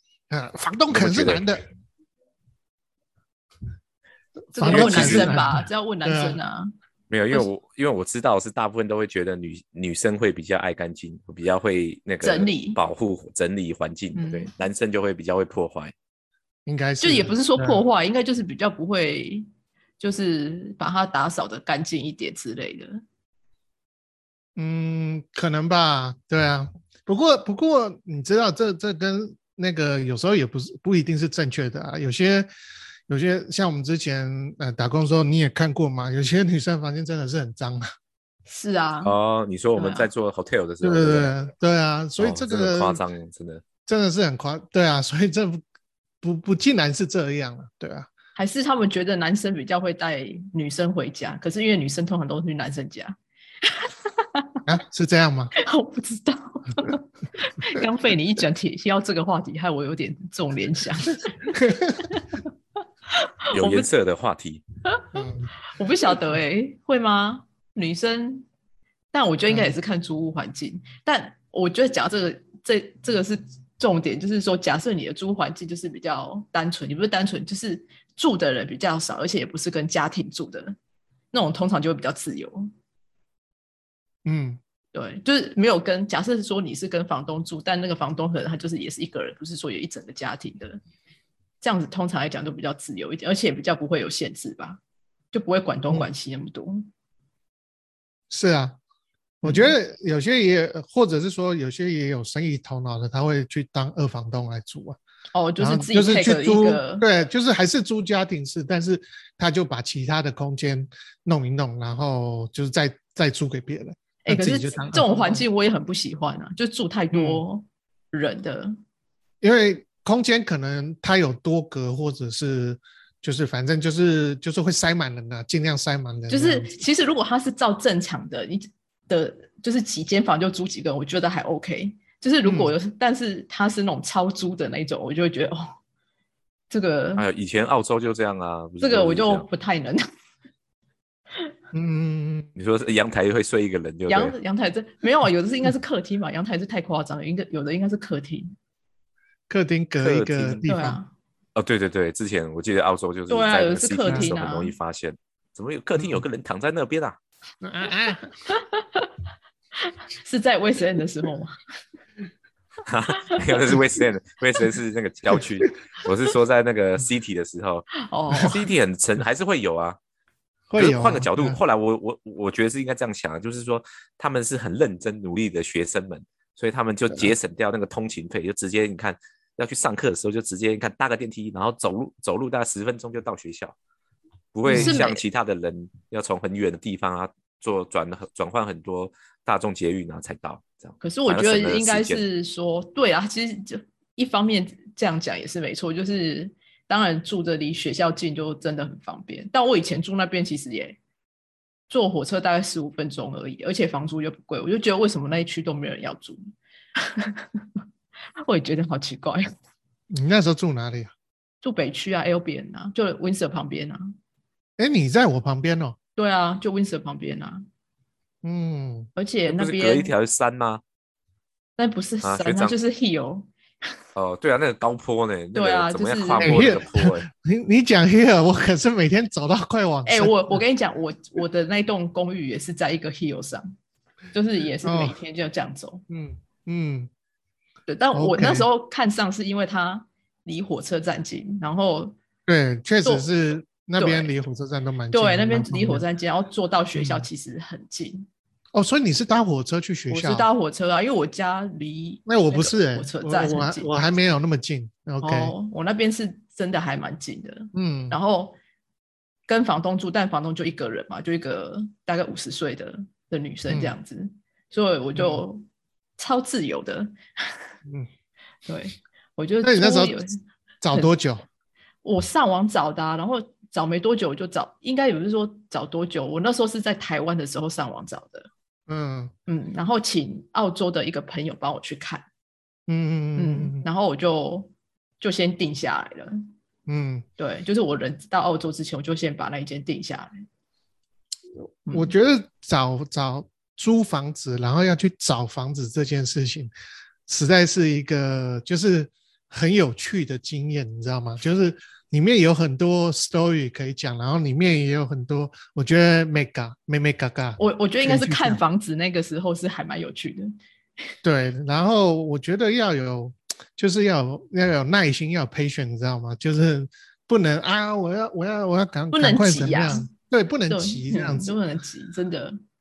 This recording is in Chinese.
房东可能是男的，这个问男生吧，这要问男生啊。没有，因为我因为我知道是大部分都会觉得女女生会比较爱干净，比较会那个整理、保护、整理环境。对，男生就会比较会破坏。应该是，就也不是说破坏，应该就是比较不会，就是把它打扫的干净一点之类的。嗯，可能吧。对啊，不过不过你知道，这这跟那个有时候也不是不一定是正确的啊，有些有些像我们之前呃打工的时候你也看过嘛，有些女生房间真的是很脏啊。是啊。哦，你说我们在做 hotel 的时候。对对对对啊，所以这个夸张，真的真的是很夸，对啊，所以这不不不竟然是这样了，对啊。还是他们觉得男生比较会带女生回家，可是因为女生通常都去男生家。啊，是这样吗？我不知道。刚被你一讲提提到这个话题，害我有点这种联想。有颜色的话题。我不晓得哎，会吗？女生？但我觉得应该也是看租屋环境。但我觉得讲这个，这这个是重点，就是说，假设你的租屋环境就是比较单纯，也不是单纯就是住的人比较少，而且也不是跟家庭住的那种，通常就会比较自由。嗯，对，就是没有跟假设说你是跟房东住，但那个房东可能他就是也是一个人，不是说有一整个家庭的，这样子通常来讲都比较自由一点，而且比较不会有限制吧，就不会管东管西那么多。是啊，我觉得有些也，或者是说有些也有生意头脑的，他会去当二房东来住啊。哦，就是自己就是去租，对，就是还是租家庭式，但是他就把其他的空间弄一弄，然后就是再再租给别人。哎，可是这种环境我也很不喜欢啊，就住太多人的，因为空间可能它有多格，或者是就是反正就是就是会塞满人啊，尽量塞满人。就是其实如果他是照正常的，你的就是几间房就租几个，我觉得还 OK。就是如果有，但是他是那种超租的那种，我就会觉得哦，这个哎，以前澳洲就这样啊，这个我就不太能。嗯，你说阳台会睡一个人就阳阳台这没有啊，有的是应该是客厅嘛，阳台是太夸张了，应该有的应该是客厅，客厅隔一个地方。哦，对对对，之前我记得澳洲就是对啊，有的是客厅啊，很容易发现，怎么有客厅有个人躺在那边啊？是在卫生的时候吗？哈，有的是 West End，West End 是那个郊区。我是说在那个 City 的时候，哦，City 很沉，还是会有啊。会有。换个角度，后来我我我觉得是应该这样想，就是说他们是很认真努力的学生们，所以他们就节省掉那个通勤费，就直接你看要去上课的时候，就直接你看搭个电梯，然后走路走路大概十分钟就到学校，不会像其他的人要从很远的地方啊做转转换很多大众捷运啊才到这样。可是我觉得应该是说，对啊，其实就一方面这样讲也是没错，就是当然住的离学校近就真的很方便。但我以前住那边其实也坐火车大概十五分钟而已，而且房租又不贵，我就觉得为什么那一区都没有人要住？我也觉得好奇怪。你那时候住哪里啊？住北区啊 l b n 啊，就 Windsor 旁边啊。哎，你在我旁边哦。对啊，就 Windsor 旁边啊。嗯，而且那边隔一条山吗？那不是山，它就是 hill。哦，对啊，那个高坡呢？对啊，就是跨坡的坡。你 你讲 hill，我可是每天走到快往。哎，我我跟你讲，我我的那栋公寓也是在一个 hill 上，就是也是每天就这样走。嗯嗯，对，但我那时候看上是因为它离火车站近，然后对，确实是那边离火车站都蛮近。对，那边离火车站近，然后坐到学校其实很近。哦，所以你是搭火车去学校？我是搭火车啊，因为我家离那我不是火车站很近，我还没有那么近。OK，我那边是真的还蛮近的。嗯，然后跟房东住，但房东就一个人嘛，就一个大概五十岁的的女生这样子，所以我就超自由的。嗯，对，我就那你那时候找多久？我上网找的，然后找没多久我就找，应该也不是说找多久？我那时候是在台湾的时候上网找的。嗯嗯，然后请澳洲的一个朋友帮我去看，嗯嗯嗯，然后我就就先定下来了，嗯，对，就是我人到澳洲之前，我就先把那一间定下来。我觉得找找租房子，然后要去找房子这件事情，实在是一个就是很有趣的经验，你知道吗？就是。里面有很多 story 可以讲，然后里面也有很多，我觉得 mega 妹妹嘎嘎。我我觉得应该是看房子那个时候是还蛮有趣的。对，然后我觉得要有，就是要要有耐心，要有 patient，你知道吗？就是不能啊，我要我要我要赶赶快怎么样？对，不能急这样子，不能急，真的。